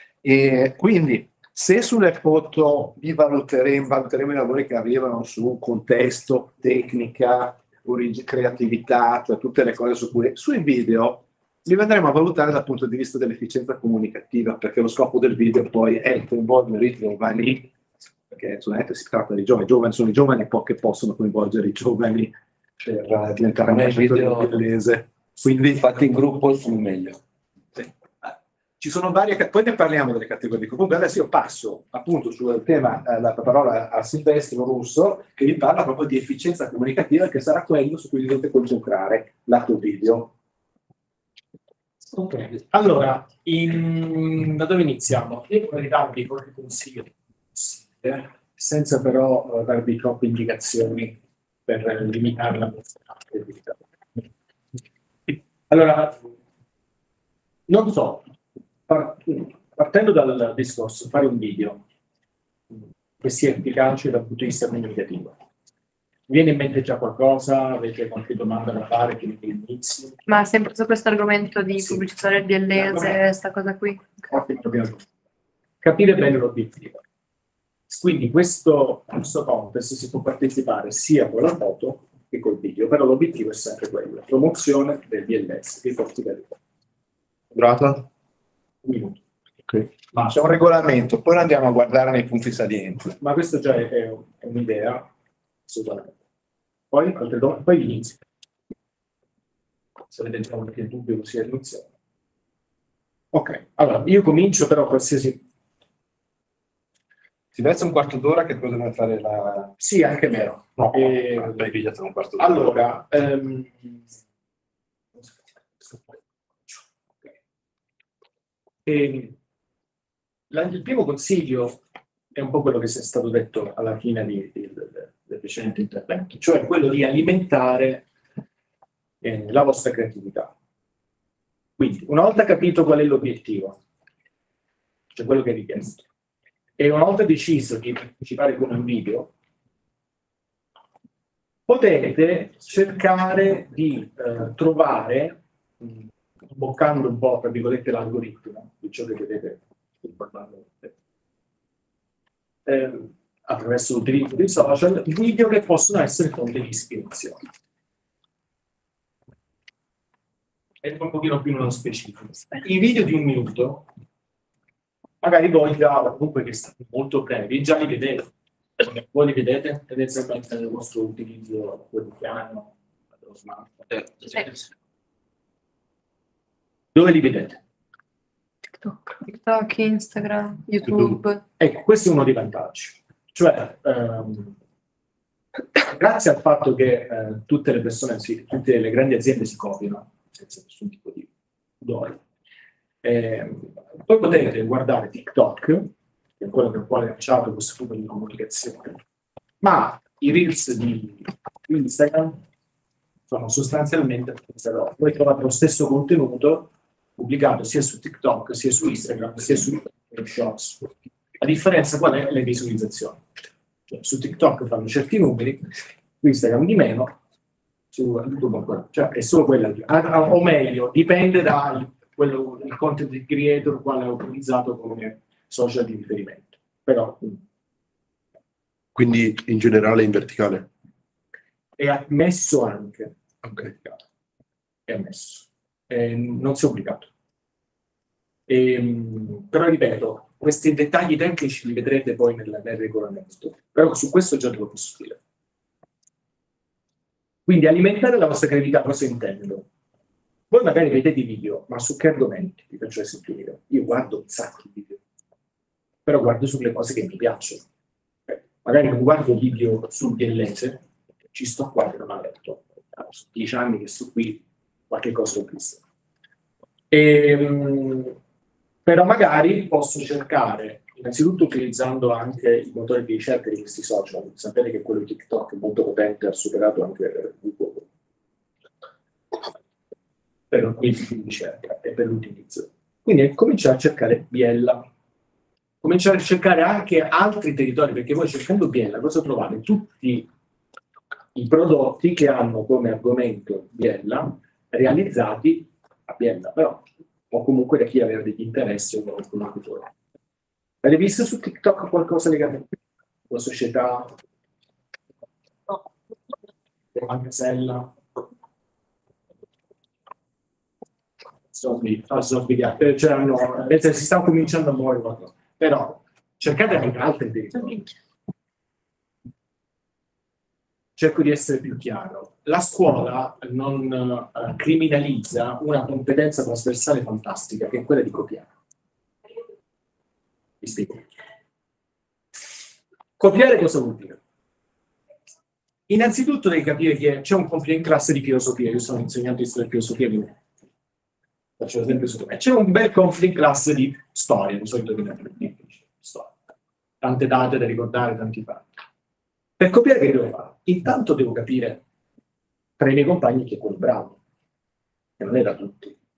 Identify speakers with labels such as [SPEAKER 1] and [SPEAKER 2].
[SPEAKER 1] E quindi, se sulle foto vi valuteremo, valuteremo i lavori che arrivano su contesto, tecnica, orig- creatività, cioè tutte le cose su cui sui video li andremo a valutare dal punto di vista dell'efficienza comunicativa, perché lo scopo del video poi è coinvolgere i giovani, perché solamente si tratta di giovani, giovani sono i giovani che possono coinvolgere i giovani per eh, diventare ambasciatori
[SPEAKER 2] video-
[SPEAKER 1] inglese. Quindi
[SPEAKER 2] Fatti in gruppo sono meglio.
[SPEAKER 1] ci sono varie, poi ne parliamo delle categorie. Comunque adesso io passo appunto sul tema, eh, la parola a Silvestro Russo, che vi parla proprio di efficienza comunicativa, che sarà quello su cui vi dovete concentrare lato video.
[SPEAKER 3] Ok, allora, in- da dove iniziamo? Io vorrei darvi qualche consiglio, eh, senza però eh, darvi troppe indicazioni per limitare la vostra attività. Allora, non so, par- partendo dal discorso, fare un video che sia efficace dal punto di vista comunicativo. Vi Viene in mente già qualcosa? Avete qualche domanda da fare che inizi?
[SPEAKER 4] Ma sempre su questo argomento di pubblicità del DLS, sta cosa qui.
[SPEAKER 3] Capire bene l'obiettivo. Quindi questo, questo contest si può partecipare sia con la foto che col video, però l'obiettivo è sempre quello, promozione del DLS, dei posti da.
[SPEAKER 5] Durata?
[SPEAKER 3] Un minuto.
[SPEAKER 1] Ma c'è un regolamento, poi andiamo a guardare nei punti salienti.
[SPEAKER 3] Ma questa già è, è- è un'idea, assolutamente. Poi, altre domande? poi inizio. Se avete già qualche dubbio così all'inizio. Ok, allora io comincio però qualsiasi...
[SPEAKER 1] Si versa un quarto d'ora che cosa deve fare la...
[SPEAKER 3] Sì, anche meno.
[SPEAKER 1] No,
[SPEAKER 3] Eh,
[SPEAKER 1] dai, pigliate un quarto d'ora.
[SPEAKER 3] Allora, ehm, ehm, la- il primo consiglio è un po' quello che è stato detto alla fine di- di- del, del precedente intervento, cioè quello di alimentare eh, la vostra creatività. Quindi, una volta capito qual è l'obiettivo, cioè quello che è richiesto, e una volta deciso di partecipare con un video, potete cercare di eh, trovare, mh, sboccando un po', tra virgolette, l'algoritmo di ciò che vedete informalmente, ehm, attraverso l'utilizzo dei social, video che possono essere fonte di ispirazione. E un pochino più nello specifico. I video di un minuto, magari voi già, o comunque che sono molto brevi, già li vedete. Voi li vedete tendenzialmente nel vostro utilizzo quotidiano dello smartphone? Dove li vedete?
[SPEAKER 4] TikTok, Instagram, YouTube.
[SPEAKER 3] Ecco, questo è uno dei vantaggi. Cioè, ehm, grazie al fatto che eh, tutte le persone, sì, tutte le grandi aziende si copiano, senza nessun tipo di pudore, ehm, poi potete guardare TikTok, che è quello con il quale lanciato questo tipo di comunicazione, ma i reels di Instagram sono sostanzialmente. Voi trovate lo stesso contenuto pubblicato sia su TikTok, sia su Instagram, sia su Shorts. La differenza qual è? Le visualizzazioni. Cioè, su TikTok fanno certi numeri, su Instagram di meno, su YouTube ancora. Cioè, è solo quella. ah, ah, O meglio, dipende dal quello, il content creator quale ha utilizzato come social di riferimento. Però mh,
[SPEAKER 5] Quindi in generale in verticale.
[SPEAKER 3] è ammesso anche.
[SPEAKER 5] Ok.
[SPEAKER 3] È ammesso. Eh, non si è obbligato. Ehm, però ripeto, questi dettagli tecnici li vedrete poi nel, nel regolamento. Però su questo già te lo posso dire. Quindi alimentare la vostra creatività, cosa intendo? Voi magari vedete video, ma su che argomenti? Vi faccio esempio. Io guardo un sacco di video, però guardo sulle cose che mi piacciono. Eh, Magari non guardo video sul biellese, ci sto qua che non ho letto. Sono dieci anni che sto qui, qualche cosa ho visto. Ehm, però magari posso cercare, innanzitutto utilizzando anche i motori di ricerca di questi social, sapere che quello di TikTok è molto potente, ha superato anche Google per tipi di ricerca e per l'utilizzo. Quindi cominciare a cercare Biella, cominciare a cercare anche altri territori, perché voi cercando Biella cosa trovate? Tutti i prodotti che hanno come argomento Biella realizzati a Biella, però o comunque da chi aveva degli interessi o un collaboratore. Avete visto su TikTok qualcosa legato alla società? La casella? Zombie, ah, zombie, eh, cioè, no, senso, si sta cominciando a muovere qualcosa. Però cercate anche altri territori. Cerco di essere più chiaro. La scuola non eh, criminalizza una competenza trasversale fantastica, che è quella di copiare. Vi spiego. Copiare cosa vuol dire? Innanzitutto devi capire che c'è un compito in classe di filosofia, io sono insegnante di storia e filosofia, quindi faccio l'esempio su me. C'è un bel compito in di storia, di solito difficile, storia. Tante date da ricordare, tanti fatti. Per copiare che devo fare? Intanto devo capire tra i miei compagni chi è quello bravo, che non è da tutti.